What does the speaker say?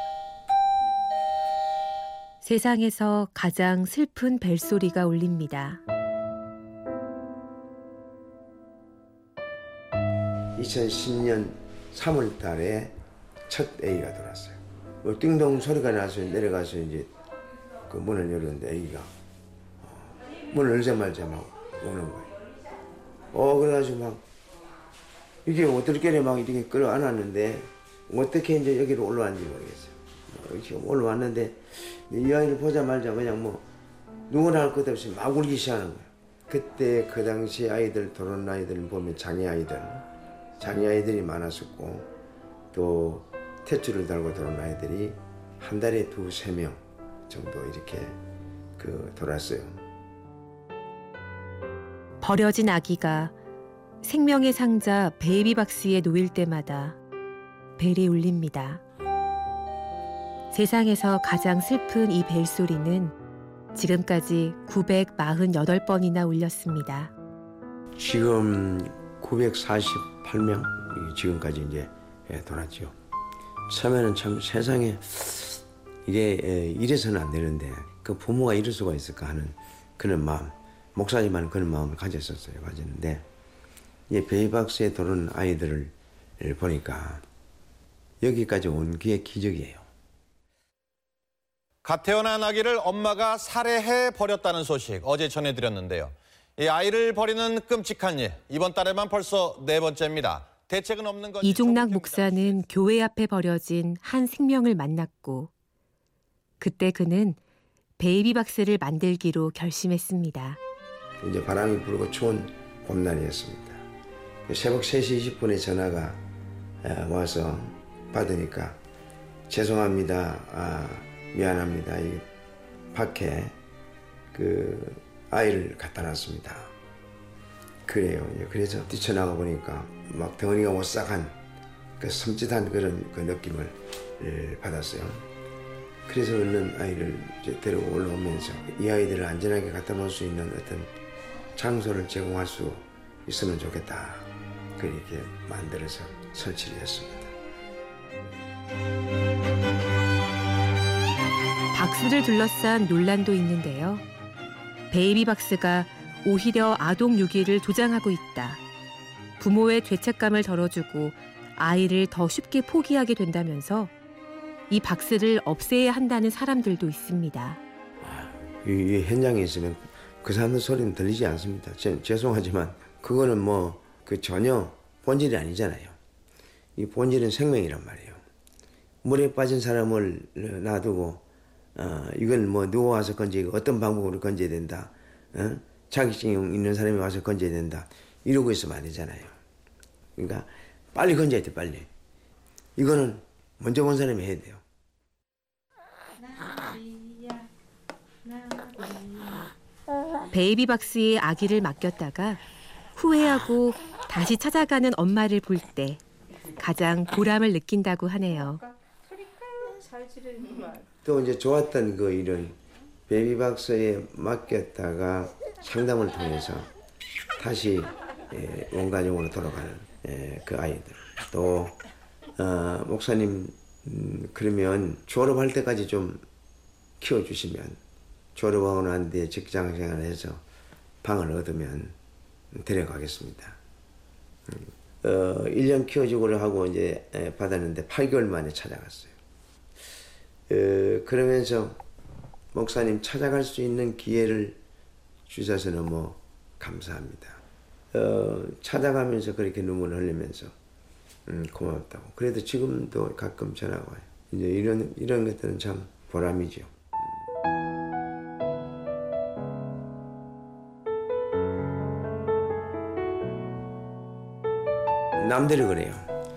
세상에서 가장 슬픈 벨소리가 울립니다. 2010년 3월 달에 첫 A가 들어왔어요. 뭐 띵동 소리가 나서 내려가서 이제 그 문을 열었는데 A가 어, 문을 열자마자 막 오는 거예요. 어, 그래가지고 막 이게 어떻게 막 이렇게 끌어 안았는데 어떻게 이제 여기로 올라왔는지 모르겠어요. 뭐 이렇게 올라왔는데 이 아이를 보자마자 그냥 뭐 누구나 할 것 없이 막 울기 시작하는 거예요. 그때 그 당시 아이들 결혼 아이들 보면 장애 아이들 장애 아이들이 많았었고 또 탯줄을 달고 들어온 아이들이 한 달에 두세 명 정도 이렇게 그 돌았어요. 버려진 아기가 생명의 상자 베이비박스에 놓일 때마다 벨이 울립니다. 세상에서 가장 슬픈 이 벨 소리는 지금까지 948번이나 울렸습니다. 지금 948명 지금까지 이제 돌았죠. 처음에는 참 세상에 이게 이래서는 안 되는데 그 부모가 이럴 수가 있을까 하는 그런 마음 목사지만 그런 마음을 가졌었어요. 가졌는데 이 베이박스에 들어온 아이들을 보니까 여기까지 온게 기적이에요. 갓 태어난 아기를 엄마가 살해해 버렸다는 소식 어제 전해드렸는데요. 이 아이를 버리는 끔찍한 일 이번 달에만 벌써 네 번째입니다. 대책은 없는 건 이종락 목사는 교회 앞에 버려진 한 생명을 만났고 그때 그는 베이비 박스를 만들기로 결심했습니다. 이제 바람이 불고 추운 봄날이었습니다. 새벽 3시 20분에 전화가 와서 받으니까 죄송합니다. 아, 미안합니다. 이 밖에 그 아이를 갖다 놨습니다. 그래요. 그래서 뛰쳐나가 보니까 막 덩어리가 오싹한 그 섬찟한 그런 그 느낌을 받았어요. 그래서 얼른 아이를 데리고 올라오면서 이 아이들을 안전하게 갖다 놓을 수 있는 어떤 장소를 제공할 수 있으면 좋겠다. 그렇게 만들어서 설치를 했습니다. 박스를 둘러싼 논란도 있는데요. 베이비 박스가 오히려 아동 유기를 조장하고 있다. 부모의 죄책감을 덜어주고 아이를 더 쉽게 포기하게 된다면서 이 박스를 없애야 한다는 사람들도 있습니다. 이, 이 현장에 있으면 그 사람들 소리는 들리지 않습니다. 제, 죄송하지만 그거는 뭐 그 전혀 본질이 아니잖아요. 이 본질은 생명이란 말이에요. 물에 빠진 사람을 놔두고 어, 이건 뭐 누워 와서 건지고 어떤 방법으로 건져야 된다. 어? 자격증 있는 사람이 와서 건져야 된다. 이러고 있으면 안 되잖아요. 그러니까 빨리 건져야 돼 빨리. 이거는 먼저 본 사람이 해야 돼요. 베이비박스에 아기를 맡겼다가 후회하고 다시 찾아가는 엄마를 볼 때 가장 보람을 느낀다고 하네요. 또 이제 좋았던 그 일은 베이비박스에 맡겼다가 상담을 통해서 다시 원가정으로 돌아가는 그 아이들 또 어, 목사님 음, 그러면 졸업할 때까지 좀 키워주시면 졸업하고 난 뒤에 직장 생활을 해서 방을 얻으면 데려가겠습니다. 음, 어, 1년 키워주고를 하고 이제 받았는데 8개월 만에 찾아갔어요. 어, 그러면서 목사님 찾아갈 수 있는 기회를 주셔서 너무 감사합니다. 어, 찾아가면서 그렇게 눈물을 흘리면서 음, 고맙다고. 그래도 지금도 가끔 전화가 와요. 이제 이런 이런 것들은 참 보람이죠. 남들이 그래요.